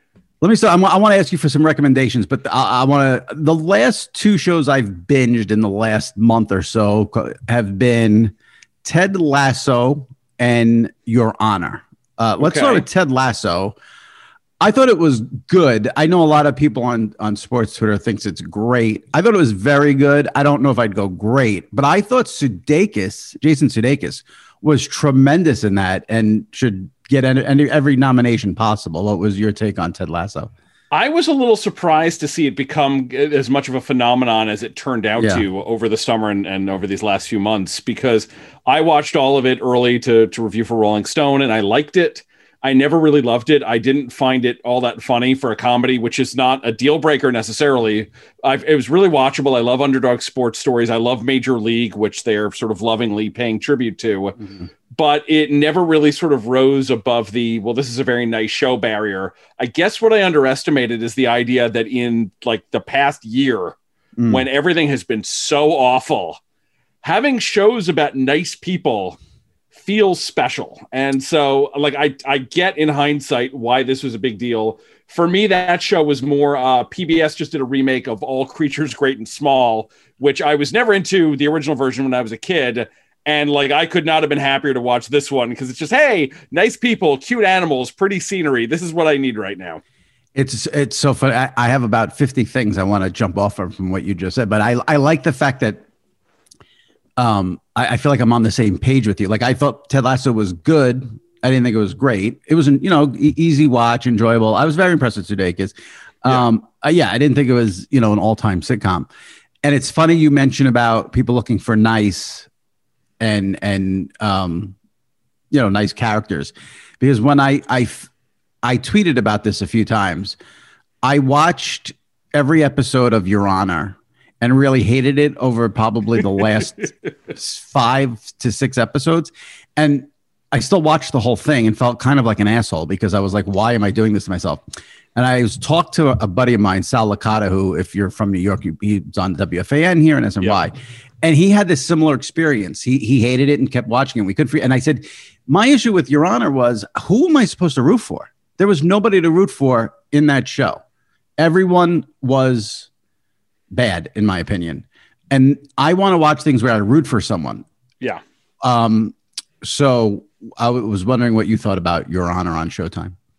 let me start. I want to ask you for some recommendations, but I, I want to. The last two shows I've binged in the last month or so have been Ted Lasso and Your Honor. Uh, let's okay. start with Ted Lasso. I thought it was good. I know a lot of people on on sports Twitter thinks it's great. I thought it was very good. I don't know if I'd go great, but I thought Sudeikis, Jason Sudeikis, was tremendous in that and should get any, any, every nomination possible. What was your take on Ted Lasso? I was a little surprised to see it become as much of a phenomenon as it turned out yeah. to over the summer and, and over these last few months because I watched all of it early to, to review for Rolling Stone and I liked it. I never really loved it. I didn't find it all that funny for a comedy, which is not a deal breaker necessarily. I've, it was really watchable. I love underdog sports stories. I love Major League, which they're sort of lovingly paying tribute to. Mm-hmm. But it never really sort of rose above the, well, this is a very nice show barrier. I guess what I underestimated is the idea that in like the past year, mm. when everything has been so awful, having shows about nice people feels special. And so like I I get in hindsight why this was a big deal. For me, that show was more uh, PBS just did a remake of All Creatures Great and Small, which I was never into the original version when I was a kid. And like I could not have been happier to watch this one because it's just, hey, nice people, cute animals, pretty scenery. This is what I need right now. It's it's so fun. I, I have about 50 things I want to jump off from, from what you just said, but I, I like the fact that um, I, I, feel like I'm on the same page with you. Like I thought Ted Lasso was good. I didn't think it was great. It was, you know, e- easy watch, enjoyable. I was very impressed with Sudeikis. Um, yeah. Uh, yeah, I didn't think it was, you know, an all time sitcom. And it's funny you mentioned about people looking for nice and and um, you know, nice characters, because when I I I tweeted about this a few times. I watched every episode of Your Honor and really hated it over probably the last five to six episodes. And I still watched the whole thing and felt kind of like an asshole because I was like, why am I doing this to myself? And I was talked to a buddy of mine, Sal Licata, who, if you're from New York, he's on WFAN here in SNY. Yep. And he had this similar experience. He he hated it and kept watching it. We could, and I said, my issue with Your Honor was, who am I supposed to root for? There was nobody to root for in that show. Everyone was bad, in my opinion. And I want to watch things where I root for someone. Yeah. Um, so I was wondering what you thought about Your Honor on Showtime.